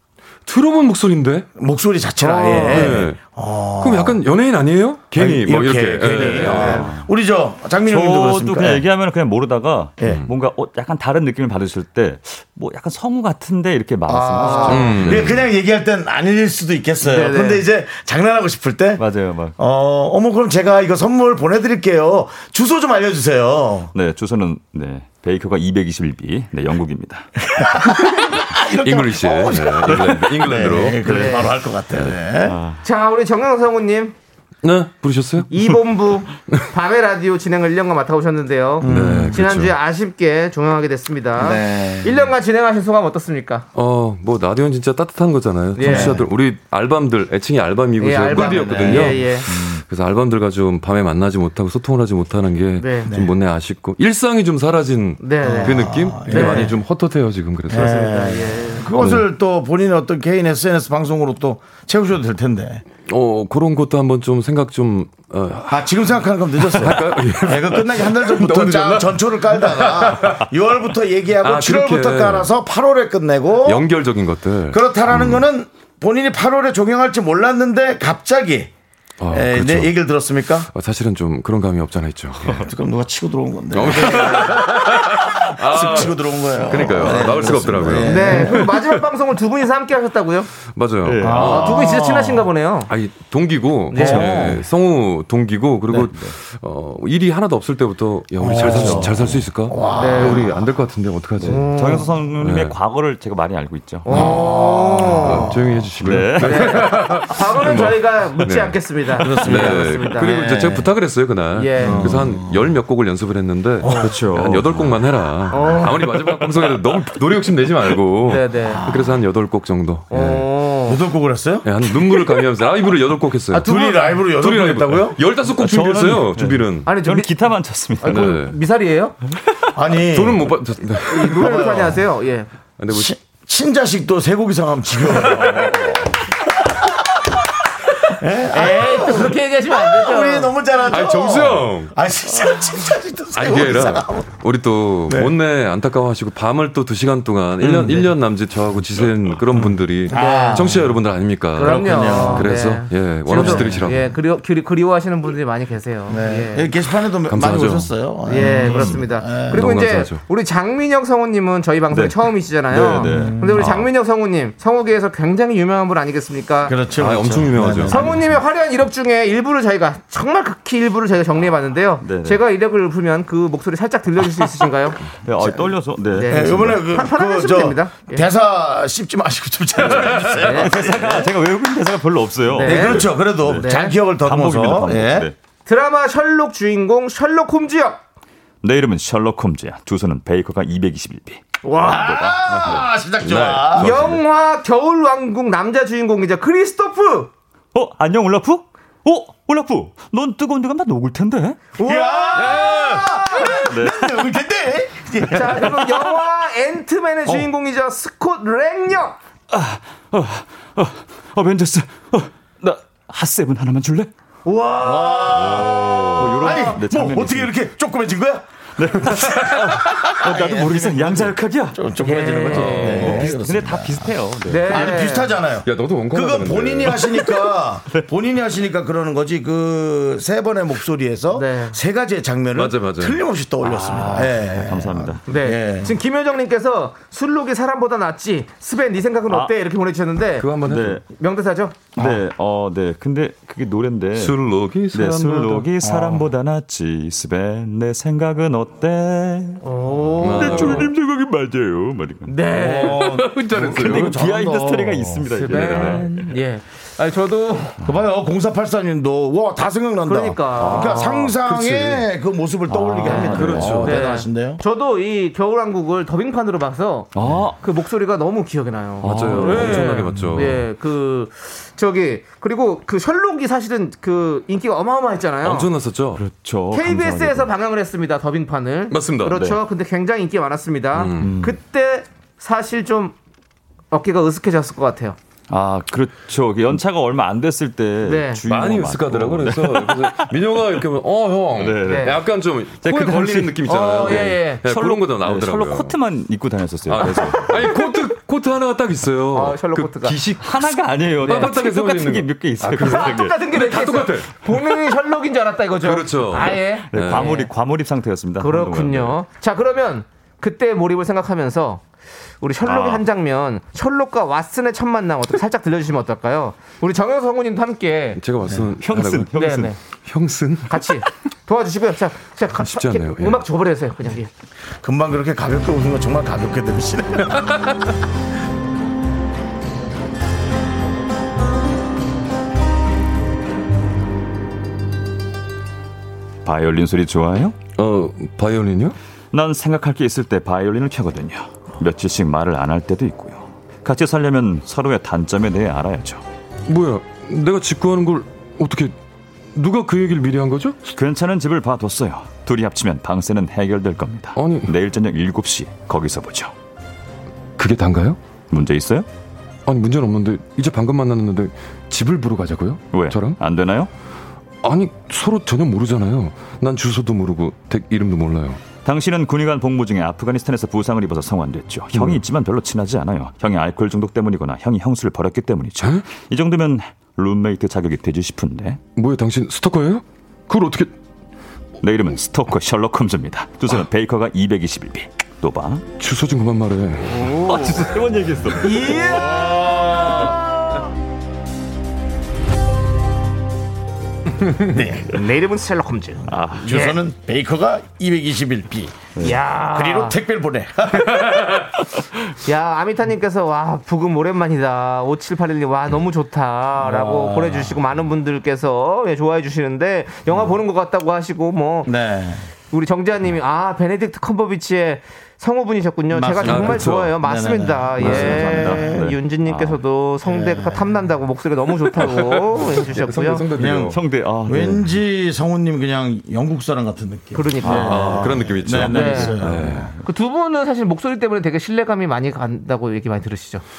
들어본 목소리인데 목소리 자체를 아예. 네. 그럼 약간 연예인 아니에요? 괜히 아니, 뭐 이렇게, 괜히. 예. 예. 우리 저 장민호님도 저도 그렇습니까? 그냥 예. 얘기하면 그냥 모르다가 예. 뭔가 어, 약간 다른 느낌을 받으실 때 뭐 약간 성우 같은데 이렇게 말씀하시죠. 음. 그냥 그냥 얘기할 땐 아닐 수도 있겠어요. 네네. 근데 이제 장난하고 싶을 때 맞아요. 막. 어, 어머 그럼 제가 이거 선물 보내드릴게요. 주소 좀 알려주세요. 네, 주소는 네. 베이커가 221B. 네, 영국입니다. 잉글리시 예, 잉글랜드, 잉글랜드로 네, 그래 바로 할 것 같아요. 네. 자, 우리 정영성우님. 네, 부르셨어요? 이본부 밤의 라디오 진행을 1년간 맡아오셨는데요. 음, 네, 지난주에 그렇죠. 아쉽게 종영하게 됐습니다. 네. 1년간 진행하신 소감 어떻습니까? 어, 뭐 라디오는 진짜 따뜻한 거잖아요. 예. 청취자들 우리 알밤들 애칭이 알밤이고 제가 알바. 꿀비였거든요. 예, 예. 그래서 알밤들과 좀 밤에 만나지 못하고 소통을 하지 못하는 게 좀 네. 못내 아쉽고 일상이 좀 사라진 네, 네. 그 느낌? 그게 네. 많이 좀 헛헛해요 지금 그래서. 아, 네. 예. 네. 그것을 또 본인의 어떤 개인 SNS 방송으로 또 채우셔도 될 텐데. 어 그런 것도 한번 좀 생각 좀 어, 아, 지금 생각하는 건 늦었어요. 내가 끝나기 한 달 전부터 짜- 전초를 깔다가 6월부터 얘기하고 아, 7월부터 그렇게. 깔아서 8월에 끝내고 연결적인 것들. 그렇다라는 음. 거는 본인이 8월에 종영할지 몰랐는데 갑자기 아, 에, 그렇죠. 예, 네. 내 얘기를 들었습니까? 어, 사실은 좀 그런 감이 없잖아 있죠. 그럼 누가 치고 들어온 건데. 지금 치고 들어온 거예요. 그러니까요. 나올 수가 없더라고요. 네. 그리고 마지막 방송을 두 분이서 함께 하셨다고요? 맞아요. 아, 두 분이 진짜 친하신가 보네요. 아니 동기고 네. 네, 성우 동기고 그리고 어, 일이 하나도 없을 때부터 야 우리 잘 살 수 있을까? 야, 우리 안 될 것 같은데 어떡하지? 정영수 선님의 네. 과거를 제가 많이 알고 있죠. 아, 조용히 네. 해주시고요. 과거는 저희가 묻지 네. 않겠습니다. 네. 그렇습니다. 그렇습니다. 네. 그리고 이제 제가 부탁을 했어요 그날. 예. 그래서 한 열 몇 곡을 연습을 했는데 그렇죠. 한 여덟 곡만 해라. 아무리 마지막 방송에도 너무 노래 욕심 내지 말고. 네, 어. 네. 그래서 한 여덟 곡 정도. 예. 오. 무슨 곡을 했어요? 예, 한 눈물을 감미하면서 라이브를 여덟 곡 했어요. 둘이 라이브로 여덟 곡 했다고요? 열다섯 곡 저는- 준비했어요. 준비는. 네. 아니, 저 저는 미, 기타만 쳤습니다. 네. 미사리예요 아니 저는 못 봤. 네. 이 노래를 많이 하세요? 예. 근데 뭐 친- 친자식도 세 곡 이상 하면 지겨워. 에이, 또 그렇게 얘기하시면 안 되죠. 우리 너무 잘하죠. 아니 정수영. 아 진짜 친자식도 세 어. 아니 그게 곡 이상. 아니라 우리 또 못내 안타까워하시고 밤을 또 두 시간 동안 일 년 일 년 남짓 저하고 지센 그런 분들이 청취자 여러분들 아닙니까? 그럼요. 그래서 네. 예 원없이 들으시라고. 예, 그리워, 그리, 그리워하시는 분들이 많이 계세요. 네. 예. 여기 게시판에도 감사하죠. 많이 오셨어요. 예, 음. 그렇습니다. 그리고 너무 이제 감사하죠. 우리 장민혁 성우님은 저희 방송이 네. 처음이시잖아요. 네, 네. 근데 우리 장민혁 성우님, 성우계에서 굉장히 유명한 분 아니겠습니까? 그렇죠. 아, 엄청 네, 유명하죠. 성우님의 화려한 이력 중에 일부를 저희가 정말 극히 일부를 저희가 정리해봤는데요. 네, 네. 제가 이력을 부르면 그 목소리 살짝 들려줄 수 있으신가요? 네, 어, 떨려서. 네. 네. 네, 이번에 그, 파- 파란색 그, 쓰면 저, 됩니다. 예. 대사 씹지 마시고 좀잘해 주세요. 네. 대사가 제가 외국인 대사가 별로 없어요. 네. 네, 그렇죠. 그래도 잘 기억을 반복입니다. 더듬어서. 반복. 예. 네. 드라마 셜록 주인공 셜록 홈즈 역. 내 이름은 셜록 홈즈야. 주소는 베이커가 221비. 아, 시작 좋아. 영화 겨울왕국 남자 주인공이자 크리스토프. 아. 어, 안녕 올라프? 어, 올라프. 넌 뜨거운 데가 막 녹을 텐데. 울 텐데. 자, 그리고 영화 앤트맨의 주인공이자 스콧 랭 역. 어, 어벤져스. 어, 나 핫세븐 하나만 줄래? 아니, 네, 장면이 뭐 어떻게 이렇게 조그매진 거야? 어, 나도 모르겠어. 양자역학이야. 조그매지는 거죠. 근데 다 비슷해요. 네. 네. 아니 어, 비슷하잖아요. 야 너도 원컴 그건 본인이 하시니까 본인이 하시니까 그러는 거지 그 세 번의 목소리에서 네. 세 가지의 장면을 맞아, 맞아. 틀림없이 떠올렸습니다. 예. 감사합니다. 네. 예. 지금 김효정님께서 술록이 사람보다 낫지. 스벤 네 생각은 어때? 이렇게 보내주셨는데 아. 그거 한번 해. 네. 명대사죠. 네. 어, 네. 근데 그게 노랜데. 술록이 네, 사람마다- 술록이 사람보다 낫지. 스벤, 내 생각은 어때? 오. 내 줄님 생각이 맞아요. 말이가. 네. 근데 그 비하인드 스토리가 있습니다. 이게. 네. 예. 아니 저도 그 봐요. 0484님도 와 다 생각난다. 그러니까. 아. 그러니까 상상의 그 모습을 떠올리게 합니다. 그렇죠. 네. 대단하신데요. 저도 이 겨울왕국을 더빙판으로 봐서 아, 그 목소리가 너무 기억이 나요. 맞아요. 네. 엄청나게 맞죠. 예, 그 저기 그리고 그 셜록이 사실은 그 인기가 어마어마했잖아요. 엄청났었죠. 그렇죠. KBS에서 방영을 했습니다. 더빙판을. 맞습니다. 네. 음. 그렇죠. 근데 굉장히 인기 가 많았습니다. 그때 사실 좀 어깨가 으스해졌을 것 같아요. 아 그렇죠. 그 연차가 얼마 안 됐을 때 네. 주인공이 많이 많고. 으쓱하더라고 그래서, 그래서 민호가 이렇게 보면 어형 어, 네, 네. 예. 약간 좀 코에 제가 그 당시- 걸리는 느낌 있잖아요. 어, 예, 예. 네, 그런 거도 네, 나오더라고요. 셜록 코트만 입고 다녔었어요. 아, 그래서 아니 코트 코트 하나가 딱 있어요. 어, 셜록 그 코트가. 기식 하나가 아니에요. 네. 똑같은, 똑같은 똑같은 게 몇 개 있어요. 아, 그래서 똑같은 게다 네, 똑같아. 본인이 셜록인 줄 알았다 이거죠. 그렇죠. 아예. 네, 네. 과몰입 과몰입 상태였습니다. 그렇군요. 자, 그러면 그때 몰입을 생각하면서 우리 셜록의 아. 한 장면, 셜록과 왓슨의 첫 만남 어떻게 살짝 들려주시면 어떨까요? 우리 정영석 성우님도 함께 제가 봤을 때 형슨 하라고요? 형슨. 네, 네. 형슨 같이 도와주시고요. 자, 자, 가, 쉽지 않네요. 예. 음악 줘버려서요, 그냥. 예. 금방 그렇게 가볍게 웃은 거 정말 가볍게 들으시네. 바이올린 소리 좋아해요? 어, 바이올린이요? 난 생각할 게 있을 때 바이올린을 켜거든요. 며칠씩 말을 안 할 때도 있고요. 같이 살려면 서로의 단점에 대해 알아야죠. 뭐야, 내가 직구하는 걸 어떻게 누가 그 얘기를 미리 한 거죠? 괜찮은 집을 봐뒀어요. 둘이 합치면 방세는 해결될 겁니다. 아니. 내일 저녁 7시 거기서 보죠. 그게 단가요? 문제 있어요? 아니 문제는 없는데 이제 방금 만났는데 집을 보러 가자고요? 왜? 저랑? 안 되나요? 아니 서로 전혀 모르잖아요. 난 주소도 모르고 댁 이름도 몰라요. 당신은 군의관 복무 중에 아프가니스탄에서 부상을 입어서 성환됐죠. 형이 음. 있지만 별로 친하지 않아요. 형이 알코올 중독 때문이거나 형이 형수를 버렸기 때문이죠. 에? 이 정도면 룸메이트 자격이 되지 싶은데. 뭐야 당신 스토커예요? 그걸 어떻게? 내 이름은 스토커 셜록 홈즈입니다. 아. 주소는 베이커가 221비. 또 봐. 주소 좀 그만 말해. 아, 주소 세번 얘기했어. 내 이름은 셀럽홈즈. 주소는 베이커가 221B. 야 그리로 택배를 보내. 야, 아미타님께서, 와, 부금 오랜만이다. 5781님, 와, 너무 좋다. 라고 아. 보내주시고, 많은 분들께서 예, 좋아해 주시는데, 영화 보는 것 같다고 하시고, 뭐, 음. 네. 우리 정재환님이, 아, 베네딕트 컴버비치의 성우분이셨군요. 제가 맞습니다. 정말 아, 그쵸. 좋아해요. 맞습니다. 네네네. 예. 맞습니다. 네. 윤진님께서도 아. 네. 성대가 탐난다고, 목소리가 너무 좋다고 해주셨고요. 그냥 성대. 아, 네. 왠지 성우님 그냥 영국 사람 같은 느낌. 그러니까. 아, 그런 느낌 있죠. 네, 네, 네. 있어요. 그 두 분은 사실 목소리 때문에 되게 신뢰감이 많이 간다고 얘기 많이 들으시죠.